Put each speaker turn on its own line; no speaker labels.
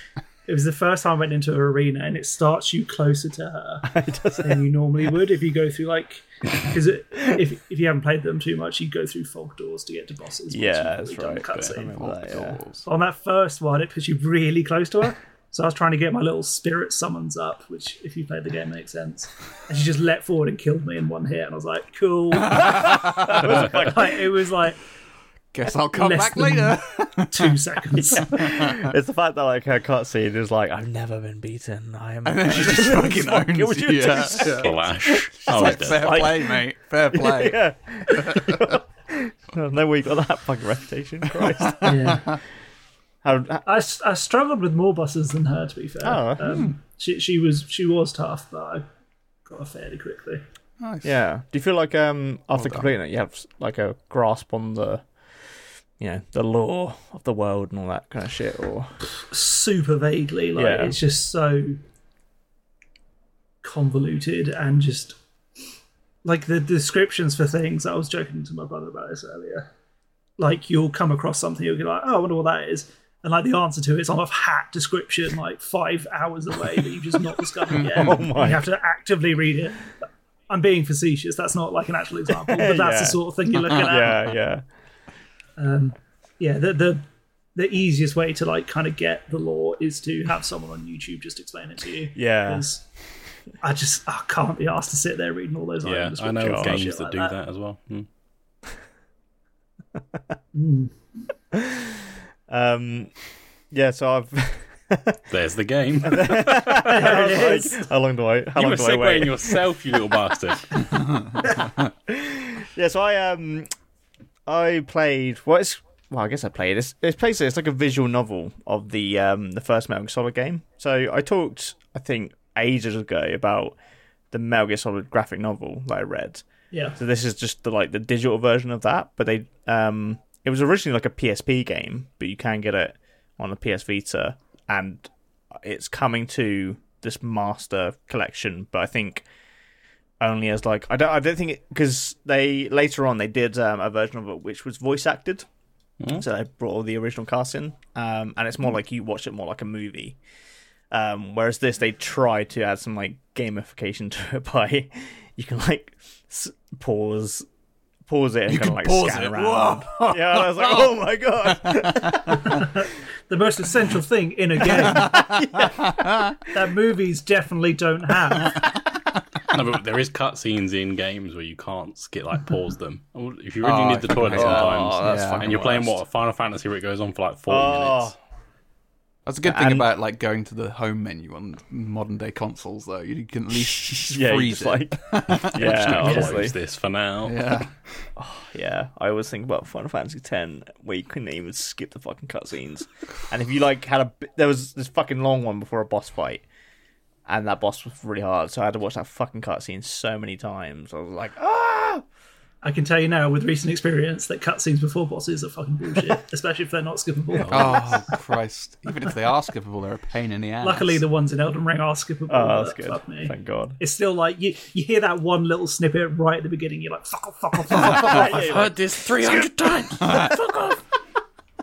it was the first time I went into her arena, and it starts you closer to her than you normally would if you go through like because if if you haven't played them too much, you go through fog doors to get to bosses. once
Yeah,
you've
that's
already done
right.
the cutscene.
Like, yeah.
Balls.
So on that first one, it puts you really close to her. So I was trying to get my little spirit summons up, which, if you played the game, makes sense. And she just leapt forward and killed me in one hit, and I was like, "Cool." Like, it was like
Guess I'll come
Less
back
than-
later.
two seconds.
It's the fact that like her cutscene is like I've never been beaten. I am.
She just fucking owns
would you
you. Yeah. Yeah.
Flash. I was dead.
Fair play, mate. Fair play.
yeah. no, no, we got that fucking reputation. Christ.
Yeah.
How, uh, how,
I, s- I struggled with more bosses than her, to be fair.
Oh,
um, she she was she was tough, but I got her fairly quickly.
Nice.
yeah. Do you feel like um after completing it, you have like a grasp on the, you know, the lore of the world and all that kind of shit, or
super vaguely. Like
Yeah.
it's just so convoluted and just like the descriptions for things. I was joking to my brother about this earlier. Like you'll come across something, you'll be like, "Oh, I wonder what that is," and like the answer to it is on a hat description, like five hours away that you've just not discovered yet.
Oh my.
You have to actively read it. I'm being facetious. That's not like an actual example, but that's
Yeah.
the sort of thing you're looking at
yeah, yeah,
yeah the the the easiest way to like kind of get the law is to have someone on youtube just explain it to you
yeah.
'Cause i just i can't be asked to sit there reading all those
Yeah,
items
I know
with
games
shit
that
like
do that as well. Mm.
Um, yeah. So I've.
There's the game.
There it
I was
is.
like, how long do I? How
you
long
were
do I wait?
segueing yourself, you little bastard.
Yeah, so I um, I played. Well, it's well, I guess I played. It's it's basically it's like a visual novel of the um the first Metal Gear Solid game. So I talked, I think, ages ago about the Metal Gear Solid graphic novel that I read.
yeah
So this is just the like the digital version of that, but they um it was originally like a PSP game, but you can get it on the PS Vita and it's coming to this master collection, but I think only as like I don't I don't think it because they later on they did um, a version of it which was voice acted. So they brought all the original cast in, um, and it's
Hmm.
more like you watch it more like a movie. Um, whereas this, they try to add some like gamification to it by you can like s- pause, pause it and kind of like
pause
scan
it.
around. Yeah, and I was like, oh my god,
The most essential thing in a game that movies definitely don't have.
No, but there is cutscenes in games where you can't skip, like pause them. If you really
Oh,
need the
I
toilet
hate that.
sometimes,
Oh, that's
yeah.
fucking
and you're playing
worst.
what Final Fantasy where it goes on for like four
Oh.
minutes.
That's a good thing
And-
about like going to the home menu on modern day consoles, though. You can at least
yeah, you
freeze
just,
it.
like
Just
yeah,
gonna
honestly,
close this for now.
Yeah,
yeah. I always think about Final Fantasy X where you couldn't even skip the fucking cutscenes, and if you like had a bi- there was this fucking long one before a boss fight. And that boss was really hard, so I had to watch that fucking cutscene so many times. I was like, "Ah,
I can tell you now with recent experience that cutscenes before bosses are fucking bullshit, especially if they're not skippable.
Oh Christ! Even if they are skippable, they're a pain in the ass.
Luckily, the ones in Elden Ring are skippable.
Oh, that's
but
good.
fuck me.
Thank God.
It's still like you, you hear that one little snippet right at the beginning. You're like, fuck off, fuck off, fuck off, fuck off.
I've heard this 300 times.